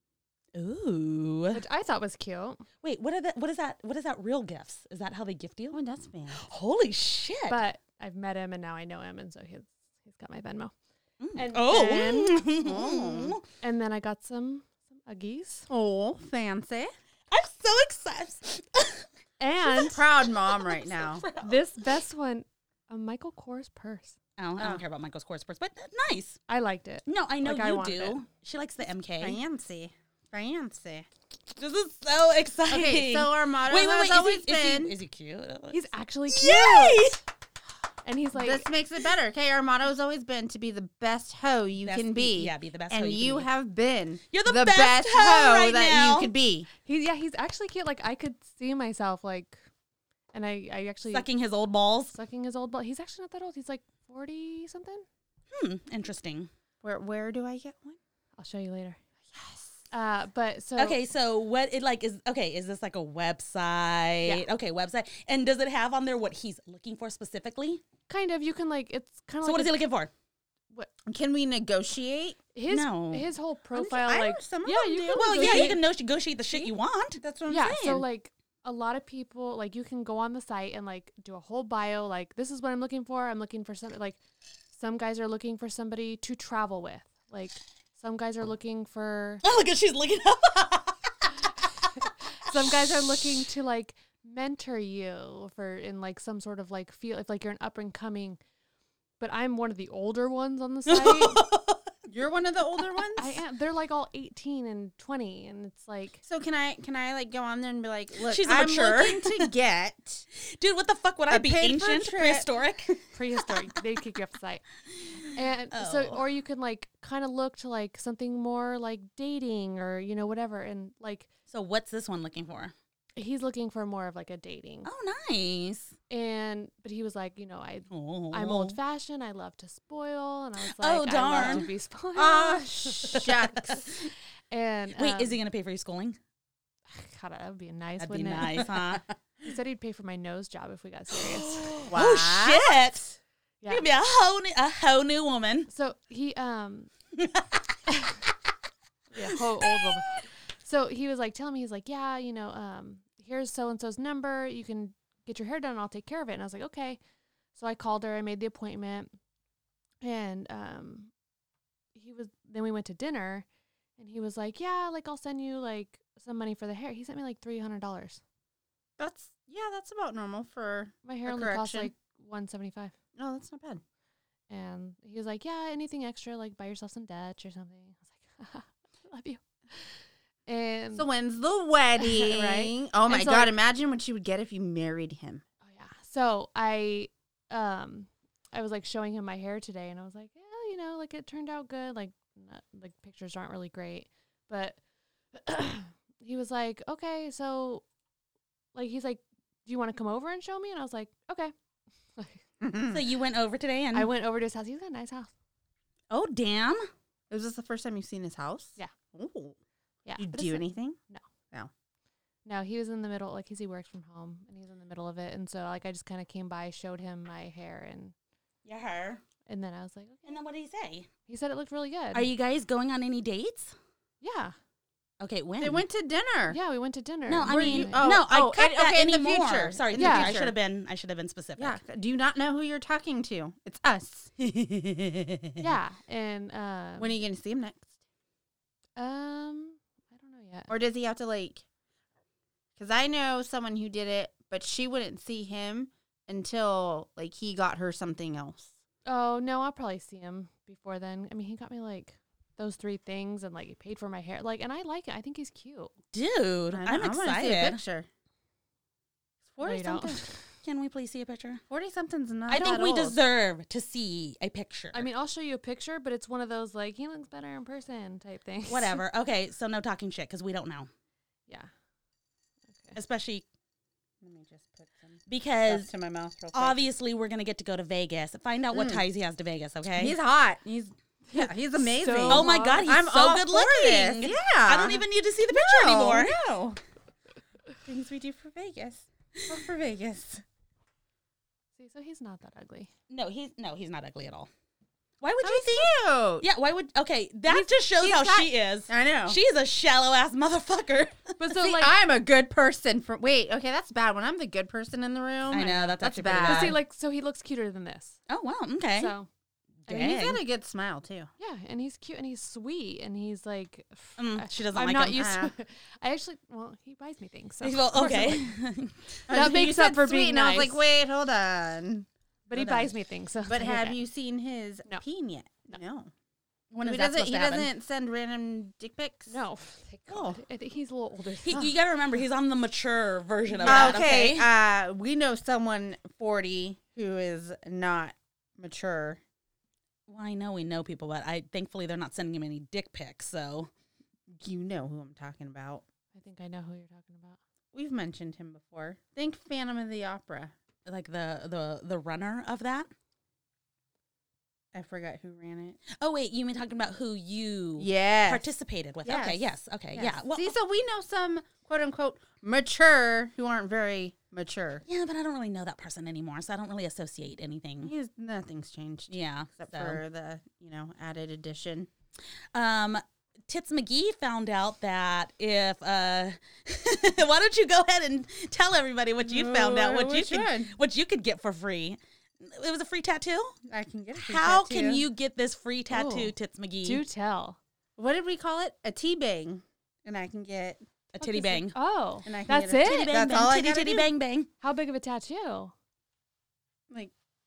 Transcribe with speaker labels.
Speaker 1: Ooh.
Speaker 2: which I thought was cute.
Speaker 1: Wait, what are that? What is that? What is that? Real gifts? Is that how they gift you?
Speaker 3: Oh, that's bad.
Speaker 1: Holy shit!
Speaker 2: But I've met him and now I know him. And so he's, he's got my Venmo. And
Speaker 1: oh,
Speaker 2: then-
Speaker 1: Oh.
Speaker 2: And then I got some some Uggies.
Speaker 3: Oh, fancy.
Speaker 1: I'm so excited.
Speaker 2: And
Speaker 3: Proud mom right now.
Speaker 2: this best one, a Michael Kors purse.
Speaker 1: Oh, I don't care about Michael's course first, but uh, nice.
Speaker 2: I liked it.
Speaker 1: No, I know
Speaker 2: Like, I
Speaker 1: you
Speaker 2: want
Speaker 1: do.
Speaker 2: it.
Speaker 1: She likes the MK.
Speaker 3: Fancy. Fancy.
Speaker 1: This is so exciting.
Speaker 3: Okay, so our motto
Speaker 1: wait, wait,
Speaker 3: has
Speaker 1: wait. Is he-
Speaker 3: always
Speaker 1: is he,
Speaker 3: been.
Speaker 1: is he cute?
Speaker 2: He's actually cute.
Speaker 1: Yay!
Speaker 2: And he's like,
Speaker 3: this makes it better. Okay, our motto has always been to be the best hoe you
Speaker 1: Best-
Speaker 3: can be.
Speaker 1: yeah, be the best
Speaker 3: And
Speaker 1: hoe you can be.
Speaker 3: have been.
Speaker 1: You're the best hoe right
Speaker 3: that
Speaker 1: now.
Speaker 3: you could be.
Speaker 2: he's yeah, he's actually cute. Like I could see myself like, and I I actually
Speaker 1: sucking his old balls.
Speaker 2: sucking his old butt. He's actually not that old. He's like forty something.
Speaker 1: Hmm, interesting.
Speaker 3: Where Where do I get one?
Speaker 2: I'll show you later. Yes. Uh, but so
Speaker 1: Okay, so what it like is okay, is this like a website? Okay, website. And does it have on there what he's looking for specifically?
Speaker 2: kind of you can like it's kind of
Speaker 1: So
Speaker 2: like
Speaker 1: what is
Speaker 2: a-
Speaker 1: he looking for?
Speaker 2: what
Speaker 3: Can we negotiate?
Speaker 2: his
Speaker 1: No.
Speaker 2: his whole profile
Speaker 3: I know
Speaker 2: like
Speaker 3: some of
Speaker 2: yeah
Speaker 3: them
Speaker 2: you
Speaker 3: do.
Speaker 2: can
Speaker 1: Well, Oh, yeah,
Speaker 2: negotiate-
Speaker 1: you can nego- negotiate the shit you want.
Speaker 3: That's what I'm
Speaker 2: yeah,
Speaker 3: saying.
Speaker 2: so like a lot of people like you can go on the site and like do a whole bio like this is what I'm looking for. I'm looking for some like some guys are looking for somebody to travel with. Like some guys are looking for
Speaker 1: Oh, look at she's looking up.
Speaker 2: some guys are looking to like mentor you for in like some sort of like feel if like you're an up and coming but I'm one of the older ones on the site.
Speaker 3: You're one of the older ones.
Speaker 2: I am they're like all 18 and 20 and it's like
Speaker 3: So can I can I like go on there and be like, look,
Speaker 1: She's
Speaker 3: I'm
Speaker 1: immature.
Speaker 3: looking to get
Speaker 1: Dude, what the fuck would I
Speaker 3: A
Speaker 1: be?
Speaker 3: paid for
Speaker 1: Ancient,
Speaker 3: trip.
Speaker 1: prehistoric?
Speaker 2: prehistoric. they kick you off the site. And so,
Speaker 1: Oh.
Speaker 2: or you can like kind of look to like something more like dating or, you know, whatever. And like
Speaker 1: so what's this one looking for?
Speaker 2: he's looking for more of like a dating.
Speaker 1: Oh, nice.
Speaker 2: And, but he was like, you know, I,
Speaker 1: Oh.
Speaker 2: I'm old fashioned. I love to spoil. And I was like,
Speaker 1: Oh,
Speaker 2: I love
Speaker 1: darn.
Speaker 2: to be spoiled.
Speaker 3: Ah shucks.
Speaker 2: and
Speaker 1: Wait, is he
Speaker 2: um,
Speaker 1: going to pay for your schooling?
Speaker 2: God, that would be nice,
Speaker 1: That'd be
Speaker 2: wouldn't
Speaker 1: nice,
Speaker 2: it?
Speaker 1: huh?
Speaker 2: He said he'd pay for my nose job if we got serious.
Speaker 1: Oh, shit.
Speaker 2: yeah.
Speaker 1: You're going to be a whole, new, a whole new woman.
Speaker 2: So he um Yeah, whole old woman. So he was like telling me, he's like, Yeah, you know, um, here's so and so's number, you can get your hair done and I'll take care of it. And I was like, Okay. So I called her, I made the appointment and um he was then we went to dinner and he was like, Yeah, like I'll send you like some money for the hair. He sent me like three hundred dollars.
Speaker 3: That's yeah, that's about normal for.
Speaker 2: My hair
Speaker 3: A
Speaker 2: only cost
Speaker 3: correction.
Speaker 2: like one seventy five.
Speaker 3: No, that's not bad.
Speaker 2: And he was like, Yeah, anything extra, like buy yourself some Dutch or something. I was like, I love you. And
Speaker 3: So when's the wedding? Oh my
Speaker 2: And so,
Speaker 3: god!
Speaker 2: like-
Speaker 3: imagine what you would get if you married him.
Speaker 2: oh yeah. So I um I was like showing him my hair today and I was like, Yeah, you know, like it turned out good. Like not, like pictures aren't really great. But he was like, Okay, so like he's like, Do you want to come over and show me? And I was like, Okay.
Speaker 1: So you went over today and.
Speaker 2: I went over to his house. He's got a nice house.
Speaker 1: oh, damn.
Speaker 3: Was this the first time you've seen his house?
Speaker 2: Yeah.
Speaker 3: Ooh.
Speaker 2: Yeah.
Speaker 3: You
Speaker 2: but it's
Speaker 3: do
Speaker 2: a-
Speaker 3: anything?
Speaker 2: No, he was in the middle. Like, 'cause he works from home, and he was in the middle of it. And so, like, I just kind of came by, showed him my hair, and
Speaker 1: Yeah, her.
Speaker 2: and then I was like, okay.
Speaker 1: And then what did he say?
Speaker 2: he said it looked really good.
Speaker 1: Are you guys going on any dates?
Speaker 2: Yeah,
Speaker 1: Okay, when?
Speaker 3: They went to dinner.
Speaker 2: yeah. We went to dinner.
Speaker 1: No, I
Speaker 3: Were
Speaker 1: mean,
Speaker 3: you- oh,
Speaker 1: no, I
Speaker 3: oh,
Speaker 1: cut
Speaker 3: and-
Speaker 1: that
Speaker 3: okay, in the
Speaker 1: anymore.
Speaker 3: future.
Speaker 1: Sorry,
Speaker 3: In
Speaker 1: yeah,
Speaker 2: the
Speaker 1: I
Speaker 3: future.
Speaker 1: should have been. I should have been specific.
Speaker 3: Yeah. Do you not know who you're talking to? It's us.
Speaker 2: yeah. And um,
Speaker 3: When are you going to see him next?
Speaker 2: um, I don't know yet.
Speaker 3: Or does he have to like? Because I know someone who did it, but she wouldn't see him until like he got her something else.
Speaker 2: oh no, I'll probably see him before then. I mean, he got me like those three things, and like he paid for my hair. Like, and I like it. I think he's cute.
Speaker 1: Dude,
Speaker 3: I
Speaker 1: I'm
Speaker 3: know, I wanna See a
Speaker 1: excited.
Speaker 3: picture.
Speaker 2: No,
Speaker 3: Forty
Speaker 2: you don't.
Speaker 3: something.
Speaker 1: Can we please see a picture?
Speaker 3: Forty something's not.
Speaker 1: I think
Speaker 3: that
Speaker 1: we
Speaker 3: old.
Speaker 1: deserve to see a picture.
Speaker 2: I mean, I'll show you a picture, but it's one of those like he looks better in person type things.
Speaker 1: whatever. Okay, so no talking shit because we don't know,
Speaker 2: yeah. Okay.
Speaker 1: especially
Speaker 3: Let me just put some
Speaker 1: because
Speaker 3: my mouth real
Speaker 1: obviously we're gonna get to go to Vegas. Find out what ties Mm. he has to Vegas. Okay.
Speaker 3: He's hot. He's yeah. He's amazing.
Speaker 2: So
Speaker 1: oh my god, he's
Speaker 3: I'm
Speaker 1: so
Speaker 3: all
Speaker 1: good
Speaker 3: for this.
Speaker 1: looking.
Speaker 3: Yeah.
Speaker 1: I don't even need to see the picture anymore.
Speaker 3: No. Things we do for Vegas. All for Vegas.
Speaker 2: See, so he's not that ugly.
Speaker 1: No, he's no, he's not ugly at all. Why would
Speaker 3: How
Speaker 1: you think?
Speaker 3: cute.
Speaker 1: Yeah, why would? Okay, that just shows
Speaker 3: he's
Speaker 1: how
Speaker 3: got-
Speaker 1: she is.
Speaker 3: I know.
Speaker 1: She's a shallow ass motherfucker.
Speaker 2: But so
Speaker 3: See,
Speaker 2: like
Speaker 3: I'm a good person for. Wait, okay, that's bad. When I'm the good person in the room,
Speaker 1: I know, that's
Speaker 3: that's
Speaker 1: actually pretty
Speaker 3: bad.
Speaker 2: But
Speaker 1: bad.
Speaker 2: see, like, so he looks cuter than this.
Speaker 1: Oh wow, okay.
Speaker 2: So I mean,
Speaker 3: And he's
Speaker 1: Dang.
Speaker 3: got a good smile too.
Speaker 2: yeah, and he's cute and he's sweet and he's like,
Speaker 1: Mm, she doesn't
Speaker 2: I'm
Speaker 1: like
Speaker 2: not
Speaker 1: him.
Speaker 2: used.
Speaker 3: Ah.
Speaker 2: To, I actually, well, he buys me things. So
Speaker 1: Well,
Speaker 2: of course I'm-
Speaker 1: okay.
Speaker 2: That
Speaker 3: You
Speaker 2: makes
Speaker 3: said
Speaker 2: up for
Speaker 3: sweet,
Speaker 2: being
Speaker 3: and I was like,
Speaker 2: nice.
Speaker 3: wait, hold on.
Speaker 2: but he
Speaker 3: Hold on.
Speaker 2: buys me things. So
Speaker 3: But
Speaker 2: it's
Speaker 3: have
Speaker 2: okay.
Speaker 3: you seen his
Speaker 2: No.
Speaker 3: peen yet? No.
Speaker 1: when
Speaker 3: he
Speaker 1: is that
Speaker 3: doesn't.
Speaker 1: supposed
Speaker 3: He
Speaker 1: to happen?
Speaker 3: doesn't send random dick pics.
Speaker 2: No, Oh, thank God. I think he's a little older.
Speaker 1: He, you got to remember, he's on the mature version of that.
Speaker 3: Okay.
Speaker 1: Ah, Okay.
Speaker 3: Uh, we know someone forty who is not mature.
Speaker 1: well, I know we know people, but I thankfully they're not sending him any dick pics. So
Speaker 3: You know who I'm talking about.
Speaker 2: I think I know who you're talking about.
Speaker 3: We've mentioned him before. Think Phantom of the Opera.
Speaker 1: like the the the runner of that.
Speaker 3: I forgot who ran it.
Speaker 1: Oh wait, you mean talking about who you
Speaker 3: Yes.
Speaker 1: participated with? Okay. Yes. Okay.
Speaker 3: Yes.
Speaker 1: Yeah. Well. oh.
Speaker 3: See, so we know some quote unquote mature who aren't very mature.
Speaker 1: oh, yeah, but I don't really know that person anymore, so I don't really associate anything.
Speaker 3: He's nothing's changed
Speaker 1: Mm-hmm. Yeah.
Speaker 3: except
Speaker 1: so.
Speaker 3: for the you know added addition.
Speaker 1: Um, Tits McGee found out that if uh, why don't you go ahead and tell everybody what you found out, what you
Speaker 3: Which
Speaker 1: could,
Speaker 3: one?
Speaker 1: what you could get for free. It was a free tattoo.
Speaker 3: I can get. a free
Speaker 1: How can
Speaker 3: tattoo. Oh.
Speaker 1: you get this free tattoo,
Speaker 2: Ooh.
Speaker 1: Tits McGee?
Speaker 2: Do tell.
Speaker 3: What did we call it? A T bang, and I can get
Speaker 1: a titty bang.
Speaker 2: Oh,
Speaker 1: And I can
Speaker 2: that's
Speaker 1: get a Titty
Speaker 2: it.
Speaker 1: bang,
Speaker 3: That's
Speaker 1: bang,
Speaker 3: all I
Speaker 1: titty,
Speaker 3: gotta
Speaker 1: titty
Speaker 3: do.
Speaker 1: bang bang.
Speaker 2: How big of a tattoo?
Speaker 3: Like